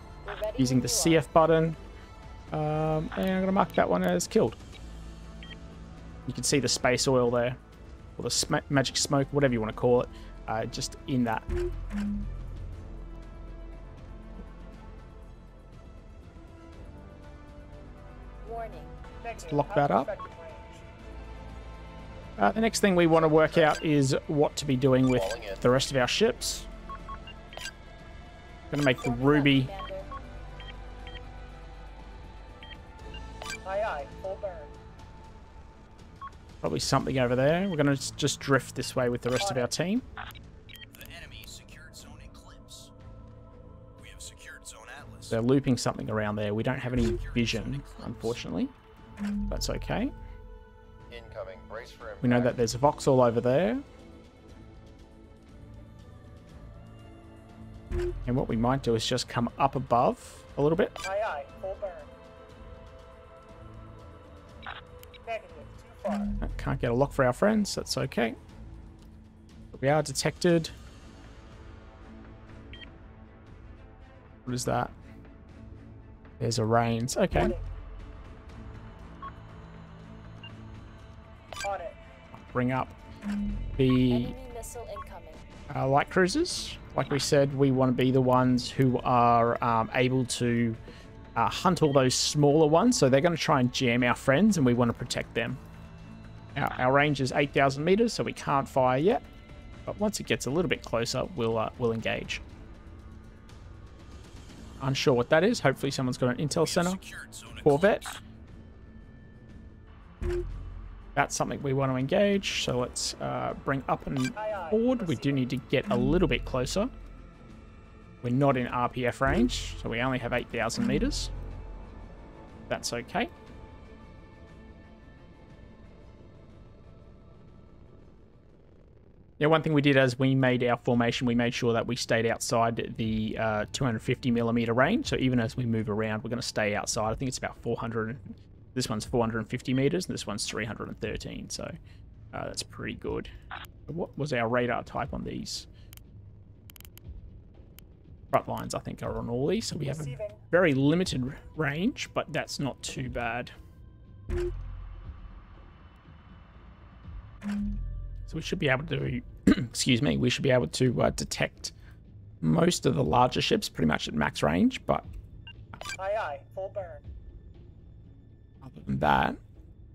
using the. CF button. Um, and I'm going to mark that one as killed. You can see the space oil there, or the sm- magic smoke, whatever you want to call it, uh, just in that. Warning. Negative. lock that up. Uh, the next thing we want to work out is what to be doing with the rest of our ships. Going to make the Ruby probably something over there. We're going to just drift this way with the rest of our team. The enemy secured Zone Eclipse. We have secured Zone Atlas. They're looping something around there. We don't have any vision, unfortunately. That's okay. Incoming. Brace for. We know that there's a Vauxhall over there. And what we might do is just come up above a little bit. Aye, aye. Can't get a lock for our friends. That's okay. But we are detected. What is that? There's a Raines. Okay. Warning. On it. Bring up the Enemy missile incoming. uh, light cruisers. Like we said, we want to be the ones who are um, able to uh, hunt all those smaller ones. So they're going to try and jam our friends, and we want to protect them. Our, our range is 8,000 meters, so we can't fire yet. But once it gets a little bit closer, we'll uh, we'll engage. Unsure what that is. Hopefully, someone's got an intel center. secured Zone Corvette. That's something we want to engage. So let's uh, bring up and Aye, aye. forward. We do need to get a little bit closer. We're not in RPF range, so we only have 8,000 meters. That's okay. Yeah, one thing we did as we made our formation, we made sure that we stayed outside the uh, 250 millimeter range. So even as we move around, we're going to stay outside. I think it's about 400. This one's 450 meters, and this one's 313. So uh, that's pretty good. What was our radar type on these? Front lines, I think, are on all these. So we have a very limited range, but that's not too bad. So we should be able to, excuse me, we should be able to uh, detect most of the larger ships pretty much at max range, but Aye, aye. Full burn. other than that,